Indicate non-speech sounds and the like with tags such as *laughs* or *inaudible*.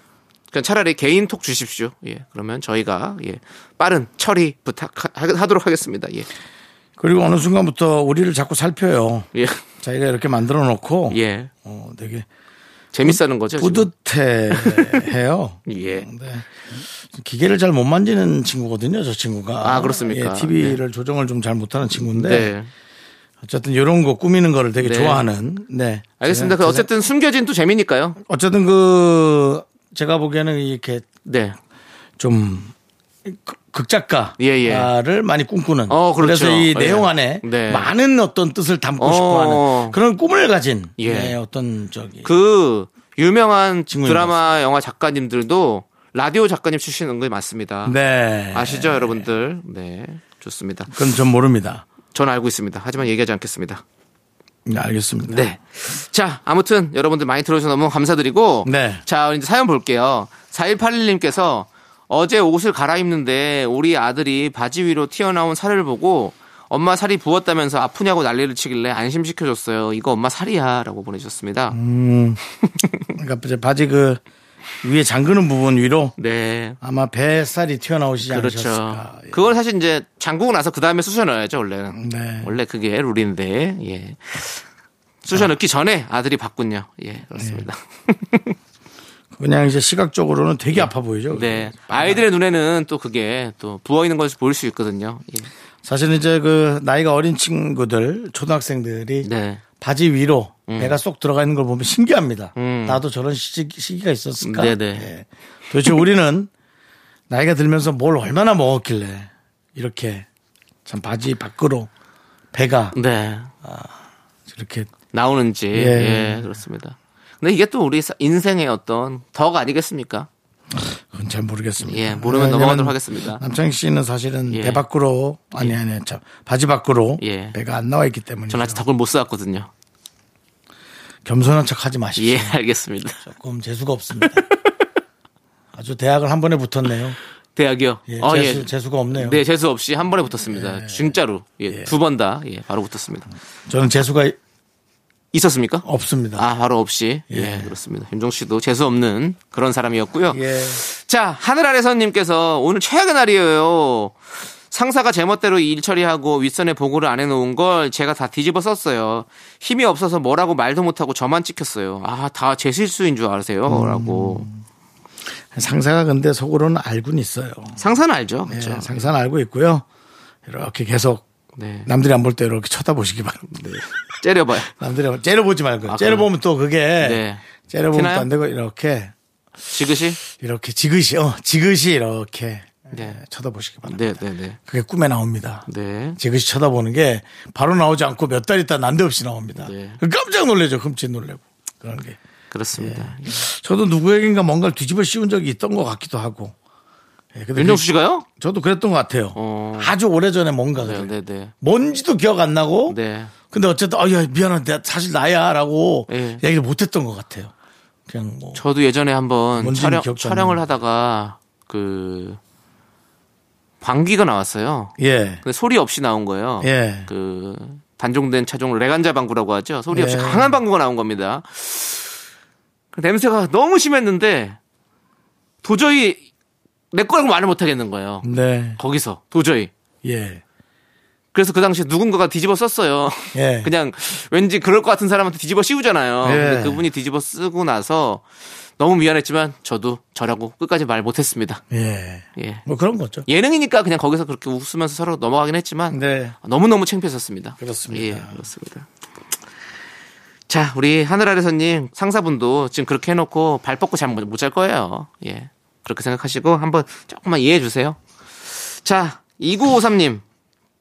그냥 차라리 개인 톡 주십시오. 예. 그러면 저희가 예. 빠른 처리 부탁하도록 하겠습니다. 예. 그리고 어느 순간부터 우리를 자꾸 살펴요. 예. 자기가 이렇게 만들어 놓고 예. 어, 되게 재밌다는 거죠. 지금. *laughs* 뿌듯해해요. 네. 예. 기계를 잘 못 만지는 친구거든요, 저 친구가. 아, 그렇습니까? TV를 조정을 좀 잘 못하는 친구인데 네. 어쨌든 이런 거 꾸미는 거를 되게 네. 좋아하는. 네. 알겠습니다. 제가- 그 어쨌든 숨겨진 또 재미니까요. 어쨌든 그 제가 보기에는 이렇게 네. 좀 극- 극작가를 예, 예. 많이 꿈꾸는 어, 그렇죠. 래서이 예. 내용 안에 네. 많은 어떤 뜻을 담고 어. 싶어하는 그런 꿈을 가진 예. 네, 어떤 저기 그 유명한 친구인 드라마 영화 작가님들도 라디오 작가님 출신인 거 맞습니다. 네 아시죠, 여러분들? 네. 좋습니다. 그건 전 모릅니다. 전 알고 있습니다. 하지만 얘기하지 않겠습니다. 네, 알겠습니다. 네. 자, 아무튼 여러분들 많이 들어주셔서 너무 감사드리고. 네. 자, 이제 사연 볼게요. 4181님께서 어제 옷을 갈아입는데 우리 아들이 바지 위로 튀어나온 살을 보고 엄마 살이 부었다면서 아프냐고 난리를 치길래 안심시켜줬어요. 이거 엄마 살이야. 라고 보내주셨습니다. 음. 그러니까 이제 바지 그 위에 잠그는 부분 위로 네. 아마 뱃살이 튀어나오시지 그렇죠. 않으셨을까. 예. 그걸 사실 이제 잠그고 나서 그 다음에 쑤셔 넣어야죠, 원래는. 네. 원래 그게 룰인데, 예. 쑤셔 넣기 전에 아들이 봤군요. 예, 그렇습니다. 그냥 이제 시각적으로는 되게 아파 보이죠. 네. 아이들의 눈에는 또 그게 또 부어있는 것을 보일 수 있거든요. 예. 사실 이제 그 나이가 어린 친구들 초등학생들이 네. 바지 위로 배가 쏙 들어가 있는 걸 보면 신기합니다. 음. 나도 저런 시기, 시기가 있었을까? 네네. 예. 도대체 우리는 나이가 들면서 뭘 얼마나 먹었길래 이렇게 참 바지 밖으로 배가 네. 이렇게 나오는지. 예. 예, 그렇습니다. 근데 이게 또 우리 사- 인생의 어떤 덕 아니겠습니까? 그건 잘 모르겠습니다. 예, 모르면 왜냐면 넘어가도록 하겠습니다. 남창희 씨는 사실은 예. 배 밖으로 아니 아니 참 바지 밖으로 예. 배가 안 나와 있기 때문에 전 아직 덕을 못 쌓았거든요. 겸손한 척하지 마십시오. 예, 알겠습니다. *laughs* 조금 재수가 없습니다. 아주 대학을 한 번에 붙었네요. 대학이요. 예, 어, 재수, 재수가 없네요. 네, 재수 없이 한 번에 붙었습니다. 진짜로. 예, 두 번 다. 예, 바로 붙었습니다. 저는 재수가 있었습니까? 없습니다. 아, 바로 없이. 예. 예, 그렇습니다. 윤종 씨도 재수 없는 그런 사람이었고요. 예. 자, 하늘 아래선님께서 오늘 최악의 날이에요. 상사가 제멋대로 일 처리하고 윗선에 보고를 안 해놓은 걸 제가 다 뒤집어 썼어요. 힘이 없어서 뭐라고 말도 못하고 저만 찍혔어요. 아, 다 제 실수인 줄 아세요? 라고. 상사가 근데 속으로는 알고는 있어요. 상사는 알죠. 그렇죠. 예, 상사는 알고 있고요. 이렇게 계속 네. 남들이 안 볼 때 이렇게 쳐다보시기 바랍니다. 째려봐요. *laughs* 남들이 안- 째려보지 말고 아, 째려보면 또 그게 네. 째려보면 또 티나요? 안 되고 이렇게 지그시? 이렇게 지그시 어 지그시 이렇게 예, 네. 쳐다보시기 바랍니다. 네, 네, 네. 그게 꿈에 나옵니다. 네. 지그시 쳐다보는 게 바로 나오지 않고 몇 달 있다 난데없이 나옵니다. 네. 깜짝 놀래죠. 흠칫 놀래고 그런 게. 그렇습니다. 저도 누구에겐가 뭔가를 뒤집어 씌운 적이 있던 것 같기도 하고. 예, 근데 윤정수 씨가요? 그- 저도 그랬던 것 같아요. 어. 아주 오래전에 뭔가가. 네, 요 네, 네. 뭔지도 기억 안 나고. 네. 근데 어쨌든, 아, 야, 미안한데, 사실 나야, 라고 예. 얘기를 못 했던 것 같아요. 그냥 뭐. 저도 예전에 한번 뭔지는 촬영, 기억도 안 촬영을 나는데. 하다가 그 방귀가 나왔어요. 예. 근데 소리 없이 나온 거예요. 예. 그 단종된 차종 레간자 방구라고 하죠. 소리 없이 예. 강한 방구가 나온 겁니다. 그 냄새가 너무 심했는데 도저히 내 거라고 말을 못 하겠는 거예요. 네. 거기서 도저히. 예. 그래서 그 당시에 누군가가 뒤집어 썼어요. 예. 그냥 왠지 그럴 것 같은 사람한테 뒤집어 씌우잖아요. 예. 근데 그분이 뒤집어 쓰고 나서 너무 미안했지만 저도 저라고 끝까지 말 못했습니다. 예. 예. 뭐 그런 거죠. 예능이니까 그냥 거기서 그렇게 웃으면서 서로 넘어가긴 했지만 네. 너무너무 창피했었습니다. 그렇습니다. 예, 그렇습니다. 자, 우리 하늘 아래서님 상사분도 지금 그렇게 해놓고 발 뻗고 잠 못 잘 거예요. 예. 그렇게 생각하시고 한번 조금만 이해해 주세요. 자, 2953님.